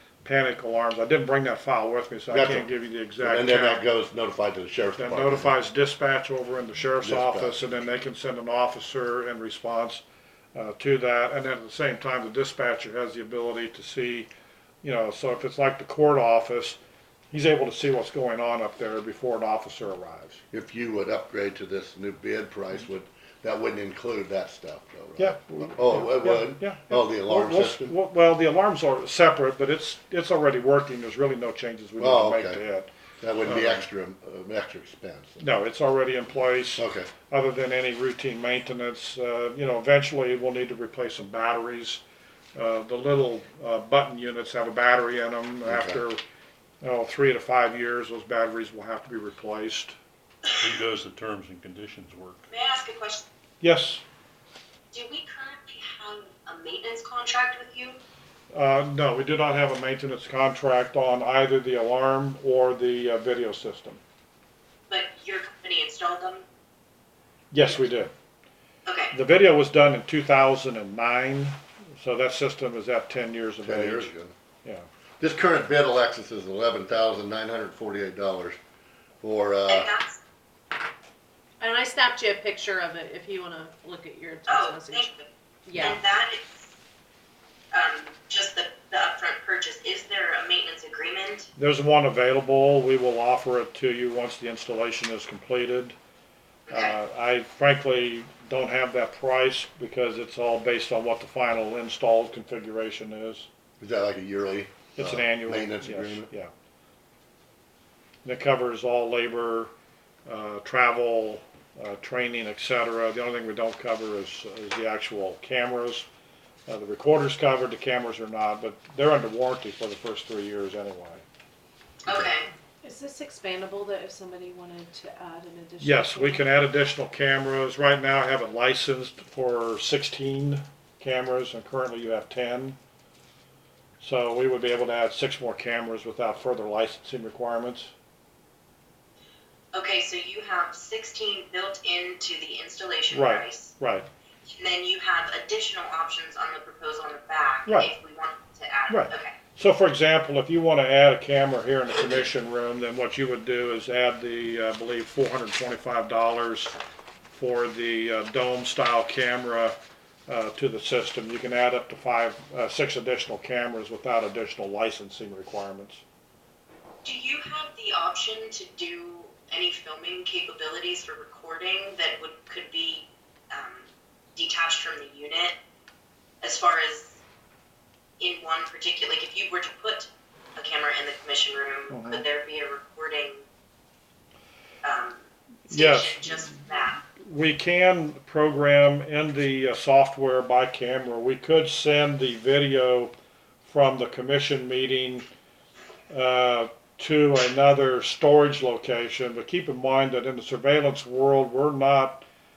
panic alarms. I didn't bring that file with me, so I Gotcha. can't give you the exact And then that count. goes notified to the sheriff's That department. notifies dispatch over in the sheriff's Dispatch. office, and then they can send an officer in response, uh, to that. And then at the same time, the dispatcher has the ability to see, you know, so if it's like the court office, he's able to see what's going on up there before an officer arrives. If you would upgrade to this new bid price, would, that wouldn't include that stuff though, right? Yeah. Oh, it Yeah, would? Yeah. Oh, the alarm Well, we'll- system? Well, well, the alarms are separate, but it's, it's already working. There's really no changes we need Oh, to make okay. to it. That would be Uh, extra, an extra expense. No, it's already in place. Okay, Other than any routine maintenance, uh, you know, eventually we'll need to replace some batteries. Uh, the little, uh, button units have a battery in them. After, oh, three to five years, those batteries will have to be replaced. Who does the terms and conditions work? May I ask a question? Yes, Do we currently have a maintenance contract with you? uh, no, we do not have a maintenance contract on either the alarm or the, uh, video system. But your company installed them? Yes, we did. Okay, The video was done in 2009, so that system is at 10 years of ten age. years ago. Yeah. This current bid, Alexis, is eleven thousand nine hundred forty-eight dollars for, and uh, that's, And I snapped you a picture of it if you want to look at your text oh, message. thank you. Yeah. And that is, um, just the, the upfront purchase, is there a maintenance agreement? There's one available. We will offer it to you once the installation is completed. Okay, Uh, I frankly don't have that price because it's all based on what the final installed configuration is. is that like a yearly? It's uh, an annual. Maintenance yes, agreement? Yeah. And it covers all labor, uh, travel, uh, training, et cetera. The only thing we don't cover is, is the actual cameras. Uh, the recorder's covered, the cameras are not, but they're under warranty for the first three years anyway. okay, Is this expandable that if somebody wanted to add an additional? Yes, we can add additional cameras. Right now, I have it licensed for sixteen cameras, and currently you have ten. So we would be able to add six more cameras without further licensing requirements. okay, so you have sixteen built into the installation Right. price? Right, And then you have additional options on the proposal on the back? Right. If we want to add, Right. okay, So for example, if you want to add a camera here in the commission room, then what you would do is add the, uh, I believe, four hundred and twenty-five dollars for the uh, dome-style camera uh, to the system. You can add up to five, uh, six additional cameras without additional licensing requirements. Do you have the option to do any filming capabilities for recording that would, could be, um, detached from the unit? As far as in one particular, like if you were to put a camera in the commission room, Mhm. could there be a recording, um, Yes. station just for that? We can program in the uh, software by camera. We could send the video from the commission meeting uh, to another storage location, but keep in mind that in the surveillance world, we're not